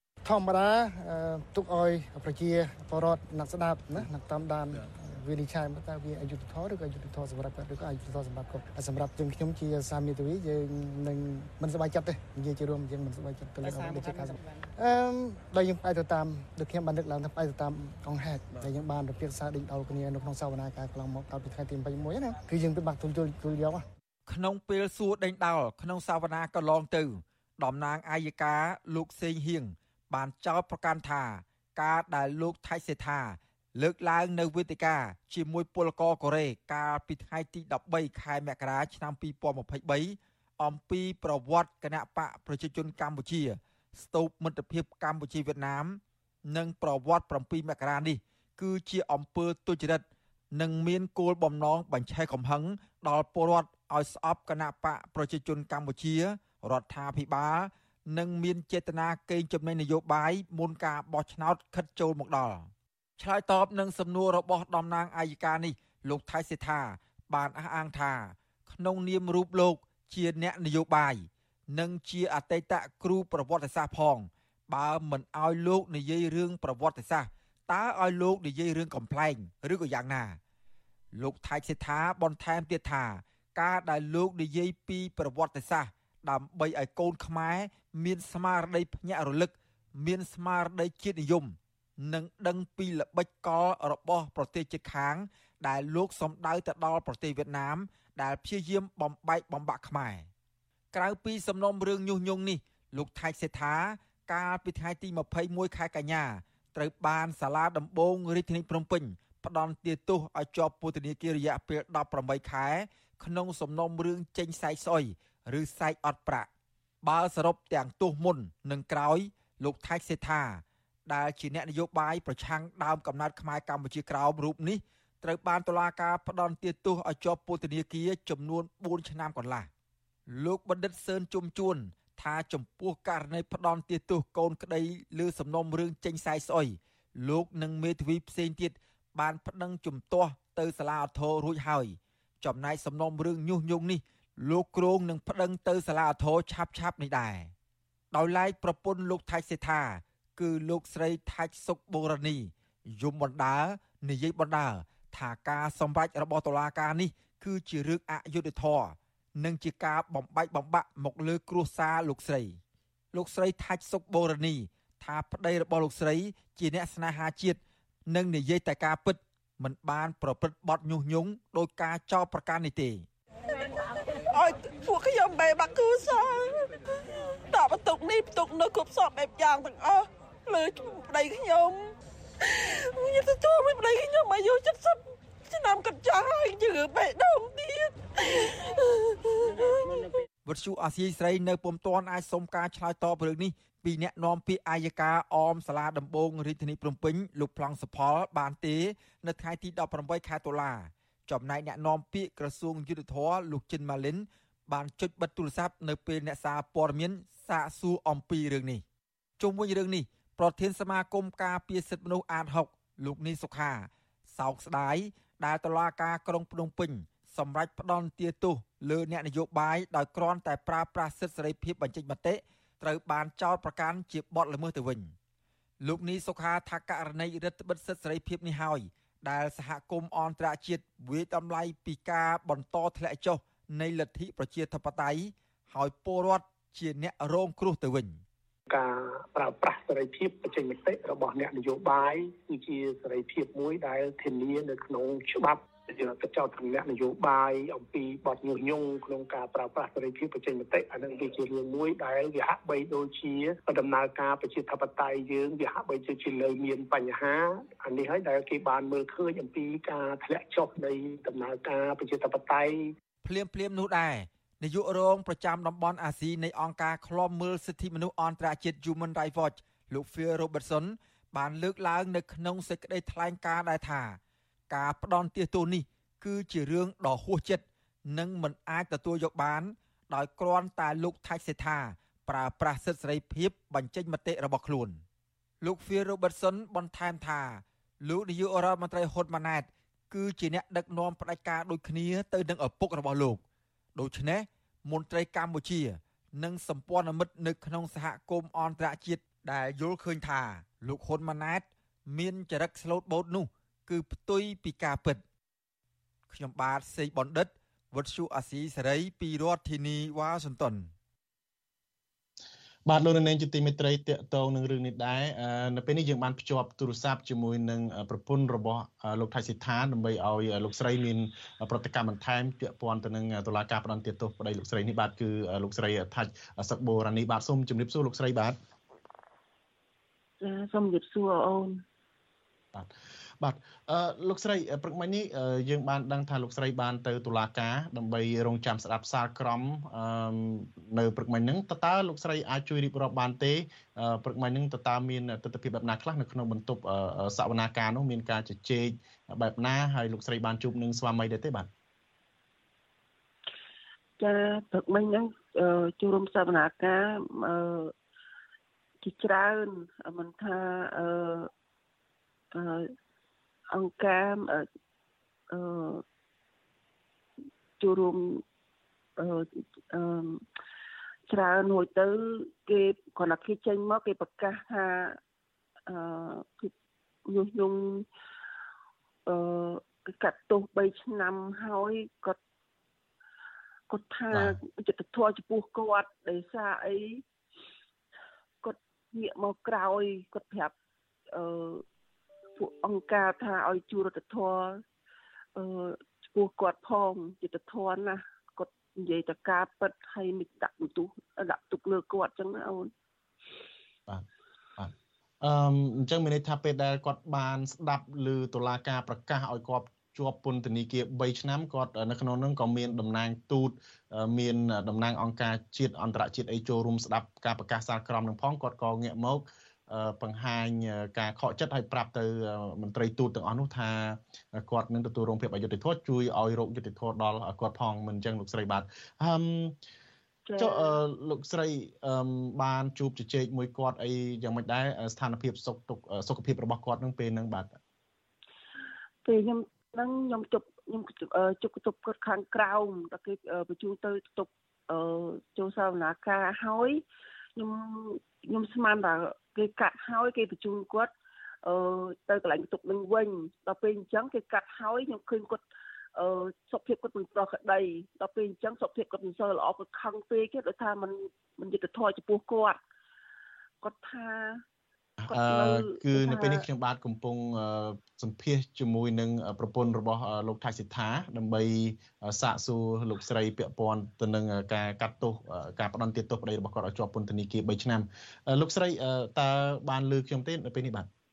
ធម្មតាទុកឲ្យប្រជាពលរដ្ឋអ្នកស្ដាប់ណាអ្នកតាមដាន វិនិច្ឆ័យមកតើវាអយុត្តិធម៌ឬក៏អយុត្តិធម៌សម្រាប់គាត់ឬក៏អយុត្តិធម៌សម្រាប់គាត់សម្រាប់យើងខ្ញុំជាសាមីទវីយើងនឹងមិនសប្បាយចិត្តទេនិយាយជារួមយើងមិនសប្បាយចិត្តទៅលើអ្វីដែលជាការអឺដោយយើងផ្អែកទៅតាមដូចខ្ញុំបាននឹកឡើងថាផ្អែកទៅតាមអង្គហេតុដែលយើងបានរពាក្យសារដេញដោលគ្នានៅក្នុងសវនាការកន្លងមកកាលពីថ្ងៃទី21ណាគឺយើងពិបាកទូលទូលយកក្នុងពេលសួរដេញដោលក្នុងសវនាកន្លងទៅតំណាងអាយកាលោកសេងហៀងបានចោទប្រកាន់ថា ការដែលលោកថៃសេថា លើកឡើងនៅវេទិកាជាមួយពលករកូរ៉េកាលពីថ្ងៃទី13ខែមករាឆ្នាំ2023អំពីប្រវត្តិគណៈបកប្រជាជនកម្ពុជា ស្ទូបមិត្តភាពកម្ពុជាវៀតណាម និងប្រវត្តិ7មករានេះ គឺជាអំពើទុច្ចរិតនិងមានគោលបំណងបញ្ឆេះកំហឹងដល់ពលរដ្ឋឲ្យស្អប់គណៈបកប្រជាជនកម្ពុជារដ្ឋាភិបាលនិងមានចេតនាកេងចំណេញនយោបាយមុនការបោះឆ្នោតខិតចូលមកដល់ ឆ្លើយតបនឹងសំណួររបស់តំណាងអាយកានេះលោកថៃសេថា បានអះអាងថា ក្នុងនាមរូបលោក ជាអ្នកនយោបាយនិងជាអតីតគ្រូប្រវត្តិសាស្ត្រផង បើមិនអោយលោកនិយាយរឿងប្រវត្តិសាស្ត្រតើឲ្យលោកនិយាយរឿងកំ pl ែងឬក៏យ៉ាងណា លោកថៃសេថាបន្ថែមទៀតថា ការដែលលោកនិយាយពីប្រវត្តិសាស្ត្រដើម្បីឲ្យកូនខ្មែរមានស្មារតីភ្ញាក់រលឹក មានស្មារតីជាតិនិយម និងដឹងពីល្បិចកលរបស់ប្រទេសជិតខាង ដែលលោកសំដៅទៅដល់ប្រទេសវៀតណាម ដែលព្យាយាមបំបែកបំបាក់ខ្មែរក្រៅពីសំណុំរឿងញុះញង់នេះ លោកថៃសេដ្ឋាកាលពីថ្ងៃទី21ខែកញ្ញាត្រូវបានសាលាដំបងរាជធានីភ្នំពេញផ្ដន្ទាទោសឲ្យជាប់ពន្ធនាគាររយៈពេល18ខែ ក្នុងសំណុំរឿងចេញសាយស្អុយឬសែកអត់ប្រាក់បើសរុបទាំងទោសមុននិងក្រោយ លោកថៃសេដ្ឋា ដែលជាអ្នកនយោបាយប្រឆាំងដើមកំណើតខ្មែរកម្ពុជាក្រោមរូបនេះត្រូវបានតុលាការផ្ដន្ទាទោសឲ្យជាប់ពន្ធនាគារចំនួន4ឆ្នាំកន្លះលោកបណ្ឌិតសឿនជុំជួន ថាចំពោះករណីផ្ដន្ទាទោសកូនក្តីលើសំណុំរឿងចេញសាយស្អុយលោកនិងមេធាវីផ្សេងទៀតបានប្តឹងជំទាស់ទៅសាលាអធររួចហើយ ចំណែកសំណុំរឿងញុះញង់នេះ លោកគ្រងនឹងប្តឹងទៅសាលាអធរឆាប់ឆាប់នេះដែរដោយឡែកប្រពន្ធលោកថៃសេថា គឺលោកស្រីថាច់សុកបូរនីយមបណ្ដានិយាយបណ្ដាថាការសម្រេចរបស់តុលាការនេះ គឺជារឿងអយុត្តិធម៌និងជាការបំបែកបំបាក់មកលើគ្រួសារលោកស្រី លោកស្រីថាច់សុកបូរនី ថាប្តីរបស់លោកស្រី ជាអ្នកស្នេហាជាតិនិងនិយាយតែការពិតមិនបានប្រព្រឹត្តបទញុះញង់ដោយការចោទប្រកាន់នេះទេឲ្យពួកខ្ញុំបែបាក់គូសាដាក់បន្ទុកនេះបន្ទុកនោះគ្រប់សពបែបយ៉ាងទាំងអស់ លើប្តីខ្ញុំខ្ញុំទទួលមួយប្តីខ្ញុំអាយុ70ឆ្នាំកញ្ចាស់ហើយជឿបេះដូងទៀតវត្តជូអាស៊ីស្រីនៅពុំទាន់អាចសុំការឆ្លើយតបរឿងនេះពីអ្នកនាំពាក្យអាយកាអមសាលាដំបងរាជធានីភ្នំពេញលោកប្លង់សផលបានទេ នៅថ្ងៃទី18ខែតុលាចំណែកអ្នកនាំពាក្យក្រសួងយុទ្ធភ័ពលោកចិនម៉ាលីនបានចុចបិទទូរស័ព្ទនៅពេលអ្នកសារព័ត៌មានសាកសួរអំពីរឿងនេះជុំវិញរឿងនេះ ប្រធានសមាគមការពារសិទ្ធិមនុស្សអាត6លោកនីសុខាសោកស្ដាយដែលតឡាការក្រុងភ្នំពេញសម្រាប់ផ្ដន់ទាទោសលើអ្នកនយោបាយដោយគ្រាន់តែប្រើប្រាស់សិទ្ធិសេរីភាពបញ្ចេញមតិត្រូវបានចោទប្រកាន់ជាបទល្មើសទៅវិញលោកនីសុខាថាករណីរដ្ឋបិទសិទ្ធិសេរីភាពនេះហើយដែលសហគមន៍អន្តរជាតិវាយតម្លៃពីការបន្តធ្លាក់ចុះនៃលទ្ធិប្រជាធិបតេយ្យហើយពលរដ្ឋជាអ្នករងគ្រោះទៅវិញ ការប្រើប្រាស់សេរីភាពបច្ចេកទេសរបស់អ្នកនយោបាយគឺជាសេរីភាពមួយដែលធានានៅក្នុងច្បាប់យើងទៅចោទទម្លាក់នយោបាយអំពីបទញុះញង់ក្នុងការប្រើប្រាស់សេរីភាពបច្ចេកទេសអានឹងវាជារឿងមួយដែលវាហាក់បីដូចជាដំណើរការប្រជាធិបតេយ្យយើងវាហាក់បីជាជាលើមានបញ្ហាអានេះហើយដែលគេបានមើលឃើញអំពីការធ្លាក់ចុះនៃដំណើរការប្រជាធិបតេយ្យភ្លាមភ្លាមនោះដែរ នាយករងប្រចាំតំបន់អាស៊ីនៃអង្គការឃ្លាំមើលសិទ្ធិមនុស្សអន្តរជាតិ Human Rights Watch លោក Phil Robertson បានលើកឡើងនៅក្នុងសេចក្តីថ្លែងការណ៍ដែរថា ការផ្ដន់ទាសទោសនេះ គឺជារឿងដ៏ហួសចិត្តនិងមិនអាចទទួលយកបាន ដោយគ្រាន់តែលោកថៃសេថាប្រើប្រាស់សិទ្ធិសេរីភាពបញ្ចេញមតិរបស់ខ្លួនលោក Phil Robertson បន្ថែមថាលោកនាយករដ្ឋមន្ត្រីហ៊ុនម៉ាណែតគឺជាអ្នកដឹកនាំផ្ដាច់ការដូចគ្នាទៅនឹងឪពុករបស់លោក ដូច្នេះមន្ត្រីកម្ពុជា និងសម្ព័ន្ធមិត្តនៅក្នុងសហគមន៍អន្តរជាតិដែលយល់ឃើញថា លោកហ៊ុនម៉ាណែត មានចរិតស្លូតបូតនោះ គឺផ្ទុយពីការពិតខ្ញុំបាទសេកបណ្ឌិតវុទ្ធុអាស៊ីសេរីពីរដ្ឋធានីវ៉ាស៊ីនតោន បាទលោកនាងជាទីមេត្រីតកតងនឹងរឿងនេះដែរនៅពេលនេះយើងបានភ្ជាប់ទូរស័ព្ទជាមួយនឹងប្រពន្ធរបស់លោកថៃសិដ្ឋាដើម្បីឲ្យលោកស្រីមានប្រតិកម្មបន្ថែមពាក់ព័ន្ធទៅនឹងតុលាការផ្តន្ទាទោសប្តីលោកស្រីនេះបាទគឺលោកស្រីថាច់សឹកបូរ៉ានីបាទសូមជម្រាបសួរលោកស្រីបាទចាសូមជម្រាបសួរអូនបាទ បាទអឺលោកស្រីព្រឹកមិញនេះយើងបានដឹងថាលោកស្រីបានទៅតុលាការដើម្បីរងចាំស្ដាប់សាលក្រមអឺនៅព្រឹកមិញហ្នឹងតើតើលោកស្រីអាចជួយរៀបរាប់បានទេព្រឹកមិញហ្នឹងតើតើមានទស្សនវិជ្ជាបែបណាខ្លះនៅក្នុងបន្ទប់សវនាការនោះមានការជជែកបែបណាហើយលោកស្រីបានជួបនឹងស្វាមីដែរទេបាទចាព្រឹកមិញហ្នឹងជួបរំសវនាការអឺជាច្រើនមិនថាអឺ អង្គការអឺចូលរួមអឺអឺច្រើនរួចទៅគេគាត់ថាគេចេញមកគេប្រកាសថាអឺញុះញង់អឺកាត់ទោស3ឆ្នាំហើយគាត់គាត់ថាចិត្តធម៌ចំពោះគាត់ដោយសារអីគាត់ងាកមកក្រោយគាត់ប្រាប់អឺ ពួកអង្គការថាឲ្យជួរដ្ឋធម៌អឺចំពោះគាត់ផងយុទ្ធធនណាគាត់និយាយតការពិតហើយមិនដាក់បន្ទុះដាក់ទុកលើគាត់ចឹងណាអូនបាទបាទអឺអញ្ចឹងមានន័យថាពេលដែលគាត់បានស្ដាប់ឮតុលាការប្រកាសឲ្យគាត់ជាប់ពន្ធនាគារ3ឆ្នាំគាត់នៅក្នុងនោះក៏មានតំណាងទូតមានតំណាងអង្គការជាតិអន្តរជាតិអីចូលរួមស្ដាប់ការប្រកាសសាលក្រមនឹងផងគាត់ក៏ងាកមក បង្ហាញការខកចិត្តឲ្យប្រាប់ទៅមន្ត្រីទូតទាំងអស់នោះថាគាត់នឹងទទួលរងភាពអយុត្តិធម៌ជួយឲ្យរោគយុត្តិធម៌ដល់គាត់ផងមិនអញ្ចឹងលោកស្រីបាទហឹមចុះលោកស្រីបានជួបជជែកមួយគាត់អីយ៉ាងម៉េចដែរស្ថានភាពសុខទុក្ខសុខភាពរបស់គាត់នឹងពេលហ្នឹងបាទពេលខ្ញុំហ្នឹងខ្ញុំជប់ខ្ញុំជប់ជប់គាត់ខាងក្រោមតែគេបញ្ជូនទៅទុកចូលសាវនាការហើយខ្ញុំខ្ញុំស្មានថា គេកាត់ហើយគេបញ្ជូនគាត់អឺទៅកន្លែងទុកនឹងវិញដល់ពេលអញ្ចឹងគេកាត់ហើយខ្ញុំឃើញគាត់អឺសុខភាពគាត់មិនប្រក្រតីដល់ពេលអញ្ចឹងសុខភាពគាត់មិនសូវល្អគាត់ខឹងពេកគេដោយថាมันมันយុត្តិធម៌ចំពោះគាត់គាត់ថា អឺគឺនៅពេលនេះខ្ញុំបាទកំពុងសម្ភាសជាមួយនឹងប្រពន្ធរបស់លោកថៃសិដ្ឋាដើម្បីសាកសួរលោកស្រីពាក់ព័ន្ធទៅនឹងការកាត់ទោសការផ្ដន់ទាទោសប្តីរបស់គាត់ឲ្យជាប់ពន្ធនាគារ3ឆ្នាំលោកស្រីតើបានលើខ្ញុំទេនៅពេលនេះបាទ